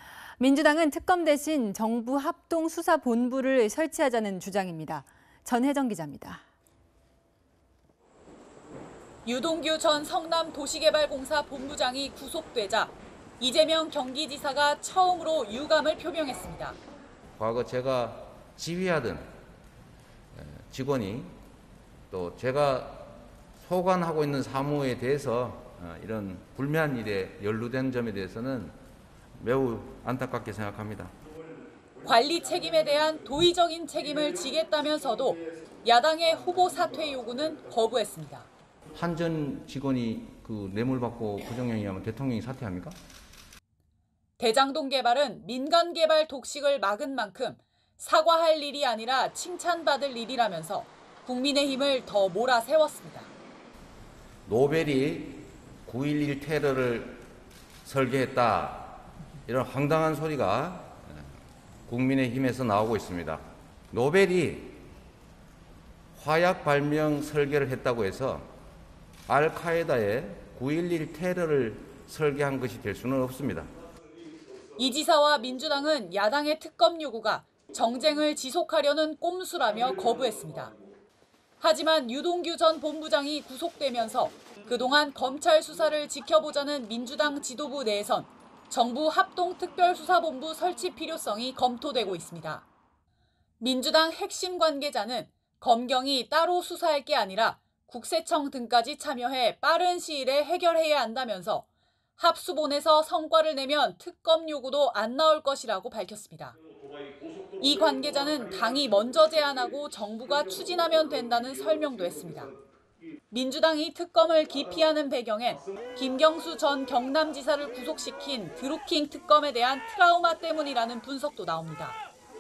민주당은 특검 대신 정부 합동수사본부를 설치하자는 주장입니다. 전혜정 기자입니다. 유동규 전 성남도시개발공사 본부장이 구속되자 이재명 경기지사가 처음으로 유감을 표명했습니다. 과거 제가 지휘하던 직원이 또 제가 소관하고 있는 사무에 대해서 어, 이런 불미한 일에 연루된 점에 대해서는 매우 안타깝게 생각합니다. 관리 책임에 대한 도의적인 책임을 지겠다면서도 야당의 후보 사퇴 요구는 거부했습니다. 한 전 직원이 그 뇌물 받고 부정행위하면 대통령이 사퇴합니까? 대장동 개발은 민간 개발 독식을 막은 만큼 사과할 일이 아니라 칭찬받을 일이라면서 국민의힘을 더 몰아 세웠습니다. 노벨이 9.11 테러를 설계했다. 이런 황당한 소리가 국민의힘에서 나오고 있습니다. 노벨이 화약 발명 설계를 했다고 해서 알카에다의 9.11 테러를 설계한 것이 될 수는 없습니다. 이 지사와 민주당은 야당의 특검 요구가 정쟁을 지속하려는 꼼수라며 거부했습니다. 하지만 유동규 전 본부장이 구속되면서 그동안 검찰 수사를 지켜보자는 민주당 지도부 내에선 정부 합동특별수사본부 설치 필요성이 검토되고 있습니다. 민주당 핵심 관계자는 검경이 따로 수사할 게 아니라 국세청 등까지 참여해 빠른 시일에 해결해야 한다면서 합수본에서 성과를 내면 특검 요구도 안 나올 것이라고 밝혔습니다. 이 관계자는 당이 먼저 제안하고 정부가 추진하면 된다는 설명도 했습니다. 민주당이 특검을 기피하는 배경엔 김경수 전 경남지사를 구속시킨 드루킹 특검에 대한 트라우마 때문이라는 분석도 나옵니다.